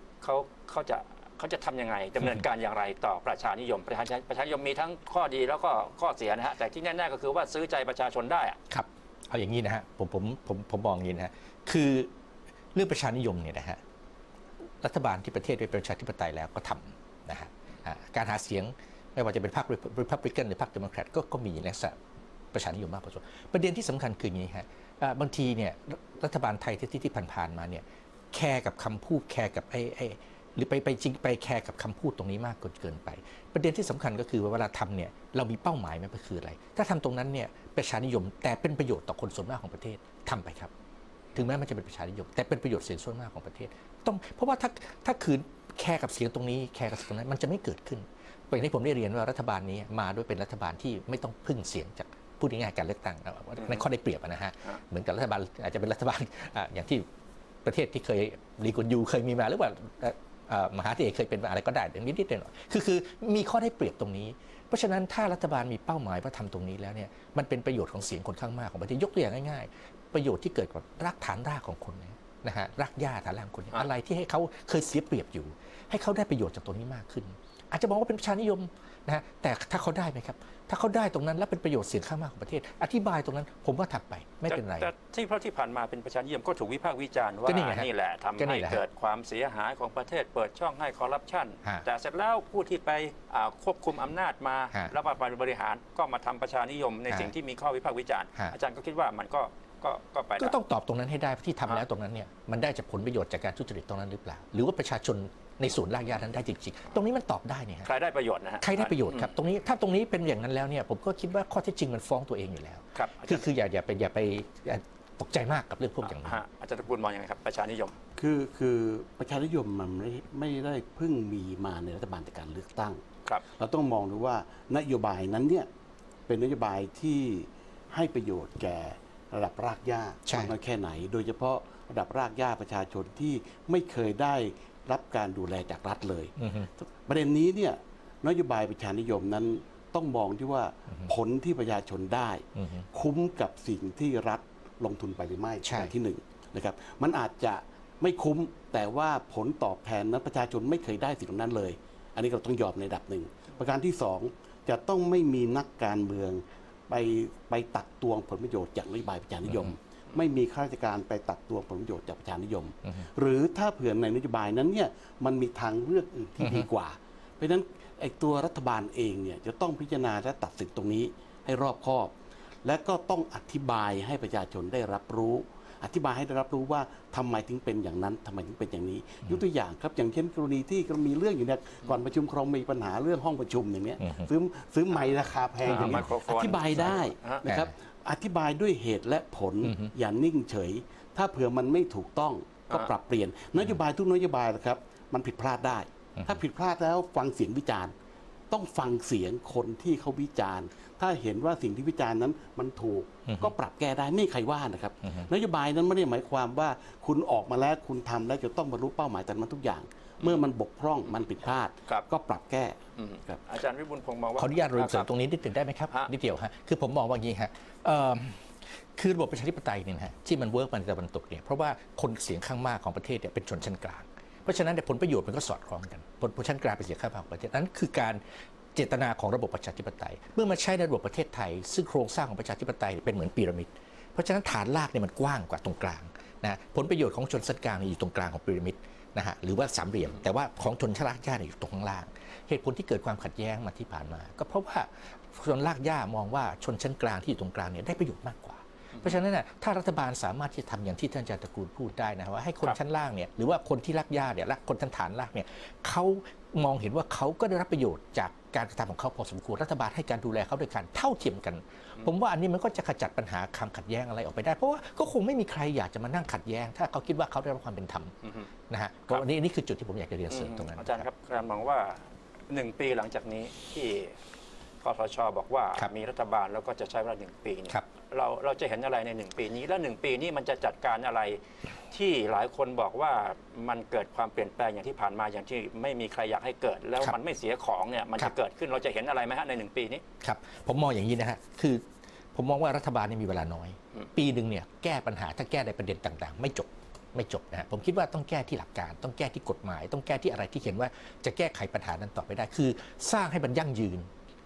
เขาเขาจะ เขาจะทำยังไงดำเนินการอย่างไรต่อประชานิยม ประชาประชานิยมมีทั้งข้อดีแล้วก็ข้อเสียนะฮะแต่ที่แน่ๆก็คือว่าซื้อใจประชาชนได้อะครับ เอาอย่างนี้นะฮะผมผมผมผมมองอย่างนี้นะฮะคือเรื่องประชานิยมเนี่ยนะฮะรัฐบาลที่ประเทศเป็นประชาธิปไตยแล้วก็ทำนะฮะอ่าการหาเสียงไม่ว่าจะเป็นพรรคริพับลิกันหรือพรรคเดโมแครตก็ก็มีลักษณะประชานิยมมากพอสมควรประเด็นที่สำคัญคืออย่างนี้ฮะอ่าบางทีเนี่ยรัรัฐบาลไทยที่ที่ที่ผ่านๆมาเนี่ยแคร์กับคำพูดแคร์กับไอ้ไอ้ห รือไปไปจริงไปแคร์กับคำพูดตรงนี้มากเกินไป ประเด็นที่สำคัญก็คือเวลาทำเนี่ยเรามีเป้าหมายไหมมันคืออะไร ถ้าทำตรงนั้นเนี่ยประชานิยม แต่เป็นประโยชน์ต่อคนส่วนมากของประเทศทำไปครับ ถึงแม้มันจะเป็นประชานิยม แต่เป็นประโยชน์เสียงส่วนมากของประเทศ ต้องเพราะว่าถ้าถ้าคืนแคร์กับเสียงตรงนี้แคร์กับสียงตรงนั้นมันจะไม่เกิดขึ้นอย่างที่ผมได้เรียนว่ารัฐบาลนี้มาด้วยเป็นรัฐบาลที่ไม่ต้องพึ่งเสียงจากพูดง่ายๆการเลือกตั้งในข้อได้เปรียบนะฮะเหมือนกับรัฐบาลอาจจะเป็นรัฐบาลอะอย่างที่ประเทศที่เคยรีกุนยูเคยมีมาหรือว่า มหาเถรเคยเป็นอะไรก็ได้อย่างนิดๆหน่อยๆคือคือมีข้อได้เปรียบตรงนี้ เพราะฉะนั้นถ้ารัฐบาลมีเป้าหมายว่าทำตรงนี้แล้วเนี่ยมันเป็นประโยชน์ของเสียงคนข้างมากของประเทศยกตัวอย่างง่ายๆ ประโยชน์ที่เกิดกับรากฐานรากของคนเนี่ยนะฮะรากหญ้าฐานรากของคนอะอะไรที่ให้เขาเคยเสียเปรียบอยู่ ให้เขาได้ประโยชน์จากตรงนี้มากขึ้น อาจจะมองว่าเป็นประชานิยม นะฮะแต่ถ้าเขาได้ไหมครับ ถ้าเขาได้ตรงนั้นแล้วเป็นประโยชน์เสียงข้างมากของประเทศ อธิบายตรงนั้นผมว่าถักไปไม่เป็นไร แต่แต่ที่เพราะที่ผ่านมาเป็นประชานิยมก็ถูกวิพากษ์วิจารณ์ว่าก็นี่ไงฮะนี่แหละทำก็นี่ให้แหละฮะเกิดความเสียหายของประเทศเปิดช่องให้คอร์รัปชันฮะแต่เสร็จแล้วผู้ที่ไปอ่าควบคุมอำนาจมาฮะแล้วมาบริหารก็มาทำประชานิยมในฮะสิ่งที่มีข้อวิพากษ์วิจารณ์ฮะอาจารย์ก็คิดว่ามันก็ ก็ก็ไปก็ได้ต้องตอบตรงนั้นให้ได้ที่ทำฮะแล้วตรงนั้นเนี่ยมันได้จากผลประโยชน์จากการทุจริตตรงนั้นหรือเปล่า หรือว่าประชาชนในส่วนรากหญ้านั้นได้จริงๆ ตรงนี้มันตอบได้เนี่ยฮะใครได้ประโยชน์นะฮะใครได้ประโยชน์ครับตรงนี้ถ้าตรงนี้เป็นอย่างนั้นแล้วเนี่ยผมก็คิดว่าข้อเท็จจริงมันฟ้องตัวเองอยู่แล้วครับอาคืจาอรย์คืออย่าอย่าไปอย่าไปอย่าตกใจมากกับเรื่องพวกอย่างนี้ฮะอาจารย์ตระกูลมองยังไงครับประชานิยม คือคือประชานิยมมันไม่ไม่ได้เพิ่งมีมาในรัฐบาลจากการเลือกตั้งครับเราต้องมองดูว่านโยบายนั้นเนี่ยเป็นนโยบายที่ให้ประโยชน์แก่ ระดับรากหญ้าใช่ มากน้อยแค่ไหน โดยเฉพาะระดับรากหญ้าประชาชนที่ไม่เคยได้รับการดูแลจากรัฐเลย อือฮึ ประเด็นนี้เนี่ยนโยบายประชานิยมนั้นต้องมองที่ว่าผลที่ประชาชนได้ อือฮึคุ้มกับสิ่งที่รัฐลงทุนไปหรือไม่ใช่ อย่างที่หนึ่งนะครับมันอาจจะไม่คุ้มแต่ว่าผลตอบแทนนั้นประชาชนไม่เคยได้สิ่งเหล่านั้นเลย อันนี้เราต้องยอมในระดับหนึ่งประการที่สองจะต้องไม่มีนักการเมือง ไปไปตักตวงผลประโยชน์จากนโยบายประชานิยม ไม่มีข้าราชการไปตักตวงผลประโยชน์จากประชานิยมอือฮึหรือถ้าเผื่อในนโยบายนั้นเนี่ยมันมีทางเลือกอื่นที่อือฮึดีกว่า เพราะฉะนั้นไอ้ตัวรัฐบาลเองเนี่ยจะต้องพิจารณาและตัดสินตรงนี้ให้รอบคอบ และก็ต้องอธิบายให้ประชาชนได้รับรู้ อธิบายให้ได้รับรู้ว่าทำไมถึงเป็นอย่างนั้นทำไมถึงเป็นอย่างนี้ยกตัวอย่างครับอย่างเช่นกรณีที่มีเรื่องอยู่เนี่ยก่อนประชุมครมมีปัญหาเรื่องห้องประชุมอย่างเนี้ยอือฮึซื้อซื้อไม้ราคาแพงอย่างไมนี้ยโครโฟนอธิบายได้นะครับอธิบายด้วยเหตุและผลอือฮึอย่านิ่งเฉย ถ้าเผื่อมันไม่ถูกต้องก็อ่าปรับเปลี่ยนนโยบายทุกนโยบายนะครับ มันผิดพลาดได้ ถ้าผิดพลาดแล้วฟังเสียงวิจารณ์ ต้องฟังเสียงคนที่เขาวิจารณ์ ถ้าเห็นว่าสิ่งที่วิจารณ์นั้นมันถูกอือฮึก็ปรับแก้ได้ไม่มีใครว่านะครับอือฮึนโยบายนั้นไม่ได้หมายความว่าคุณออกมาแล้วคุณทำแล้วจะต้องบรรลุเป้าหมายแต่มันทุกอย่าง เมื่อมันบกพร่องมันผิดพลาดครับก็ปรับแก้อืมครับอาจารย์วิบูลย์พงศ์มองว่าขออนุญาตเรียนเสริมคบตรงนี้นิดหนึ่งได้ไหมครับฮะนิดเดียวฮะคือผมมองว่าอย่างนี้ฮะเอิ่มคือระบบประชาธิปไตยเนี่ยนะฮะที่มันเวิร์กมาในตะวันตกเนี่ยเพราะว่าคนเสียงข้างมากของประเทศเนี่ยเป็นชนชั้นกลาง เพราะฉะนั้นเนี่ยผลประโยชน์มันก็สอดคล้องกันผลชนชั้นกลางเป็นเสียงข้างมากของประเทศนั้นคือการ เจตนาของระบบประชาธิปไตย เมื่อมาใช้ในระบบประเทศไทย ซึ่งโครงสร้างของประชาธิปไตยเป็นเหมือนพีระมิด เพราะฉะนั้นฐานรากเนี่ยมันกว้างกว่าตรงกลางนะผลประโยชน์ของชนชั้นกลางนี่อยู่ตรงกลางของพีระมิดนะฮะหรือว่าสามเหลี่ยม แต่ว่าของชนชั้นรากหญ้าอยู่ตรงข้างล่าง เหตุผลที่เกิดความขัดแย้งมาที่ผ่านมา ก็เพราะว่าชนรากหญ้ามองว่าชนชั้นกลางที่อยู่ตรงกลางเนี่ยได้ประโยชน์มากกว่าเพราะฉะนั้นนะถ้ารัฐบาลสามารถที่จะทำอย่างที่ท่านอาจารย์ตระกูลพูดได้นะว่าให้คนคชั้นล่างเนี่ยหรือว่าคนที่รักญาติเนี่ยและคนชั้นฐานล่างเนี่ยเขามองเห็นว่าเขาก็ได้รับประโยชน์จาก การกระทำของเขาพอสมควรรัฐบาลให้การดูแลเขาโดยการเท่าเทียมกัน ผมว่าอันนี้มันก็จะขจัดปัญหาความขัดแย้งอะไรออกไปได้ เพราะว่าก็คงไม่มีใครอยากจะมานั่งขัดแย้ง ถ้าเขาคิดว่าเขาได้รับความเป็นธรรมอือฮึนะฮะครับอันนี้อันนี้คือจุดที่ผมอยากจะเรียนเสริมตรงนั้นอาจารย์ครับการมองว่าหนึ่งปีหลังจากนี้ที่คอสชบอกว่าครับมีรัฐบาลแล้วก็จะใช้เวลาหนึ่งปีเนี่ยครับ เราเราจะเห็นอะไรในหนึ่งปีนี้ และหนึ่งปีนี้มันจะจัดการอะไร ที่หลายคนบอกว่ามันเกิดความเปลี่ยนแปลงอย่างที่ผ่านมาอย่างที่ไม่มีใครอยากให้เกิด แล้วครับมันไม่เสียของเนี่ยมันครัจะบเกิดขึ้นเราจะเห็นอะไรไหมฮะในหนึ่งปีนี้ครับผมมองอย่างนี้นะฮะคือ ผมมองว่ารัฐบาลเนี่ยมีเวลาน้อยอืมปีหนึ่งเนี่ยแก้ปัญหาถ้าแก้ในประเด็นต่าง ๆ ไม่จบไม่จบนะฮะผมคิดว่าต้องแก้ที่หลักการ ต้องแก้ที่กฎหมาย ต้องแก้ที่อะไรที่เห็นว่าจะแก้ไขปัญหานั้นต่อไปได้ คือ สร้างให้มันยั่งยืนครับ